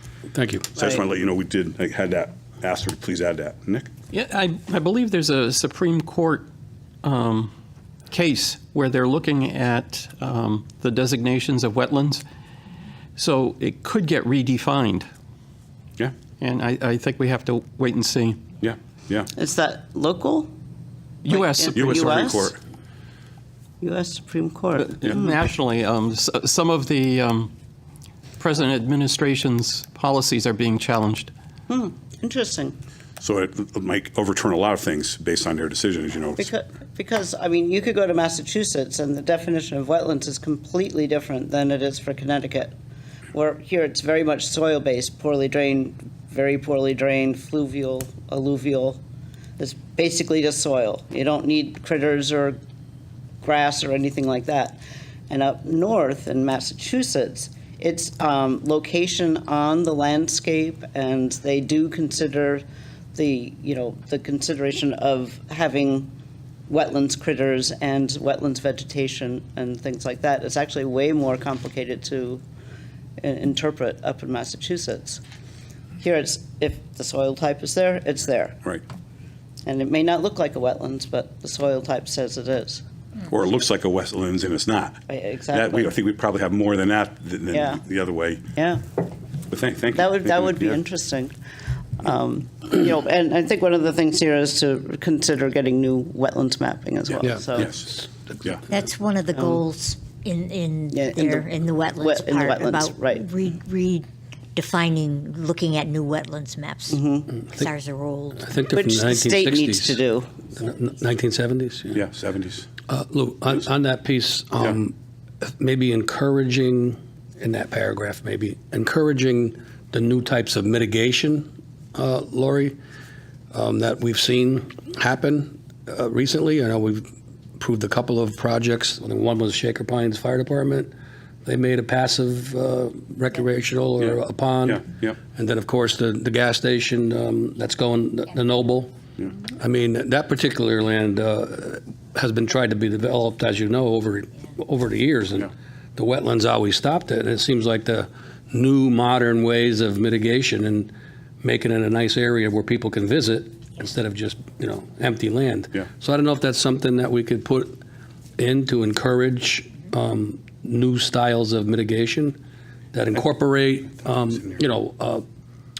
Thank you. So I just want to let you know, we did, I had that, asked her to please add that. Nick? Yeah, I, I believe there's a Supreme Court um, case where they're looking at um, the designations of wetlands. So it could get redefined, Yeah, and I, I think we have to wait and see. yeah, yeah. Is that local? U.S. Like, Supreme- U.S. Supreme US? Court. U.S. Supreme Court? nationally, um, s- some of the um, present administration's policies are being challenged. Interesting. So it might overturn a lot of things based on their decision, as you know. Because, because, I mean, you could go to Massachusetts and the definition of wetlands is completely different than it is for Connecticut. Where here it's very much soil-based, poorly drained, very poorly drained, fluvial, alluvial. It's basically just soil. You don't need critters or grass or anything like that. And up north in Massachusetts, it's um, location on the landscape, and they do consider the, you know, the consideration of having wetlands critters and wetlands vegetation and things like that. It's actually way more complicated to i- interpret up in Massachusetts. Here, it's, if the soil type is there, it's there. Right. And it may not look like a wetlands, but the soil type says it is. Or it looks like a Westlands and it's not. Uh, That, we, I Exactly. think we probably have more than that th- Yeah. than the other way. Yeah. But thank, thank you. That would, Thank that you. would be Yeah. interesting. Um, You know, and I think one of the things here is to consider getting new wetlands mapping as Yeah. well, so. Yes, yeah. That's one of the goals in, in Um, Yeah, in there, the- in the wet- wetlands in the part, wetlands, about right. re- redefining, looking at new wetlands maps. Mm-hmm. Because ours are old. I think they're from Which the 1960s. the state needs to do. N- 1970s? Yeah. Yeah, 70s. Uh, Lou, on, on that piece, um, maybe encouraging, in that paragraph, maybe encouraging the new types of mitigation, uh, Lori, um, that we've seen happen uh, recently. I know we've approved a couple of projects. I think One was Shaker Pines Fire Department. They made a passive uh, recreational or Yeah. a pond. Yeah, yeah. And then, of course, the, the gas station um, that's going, the, the Noble. I mean, that particular land uh, has been tried to be developed, as you know, over over the years, and Yeah. the wetlands always stopped it. And it seems like the new modern ways of mitigation and making it a nice area where people can visit instead of just you know empty land. Yeah. So I don't know if that's something that we could put in to encourage um, new styles of mitigation that incorporate um, you know uh,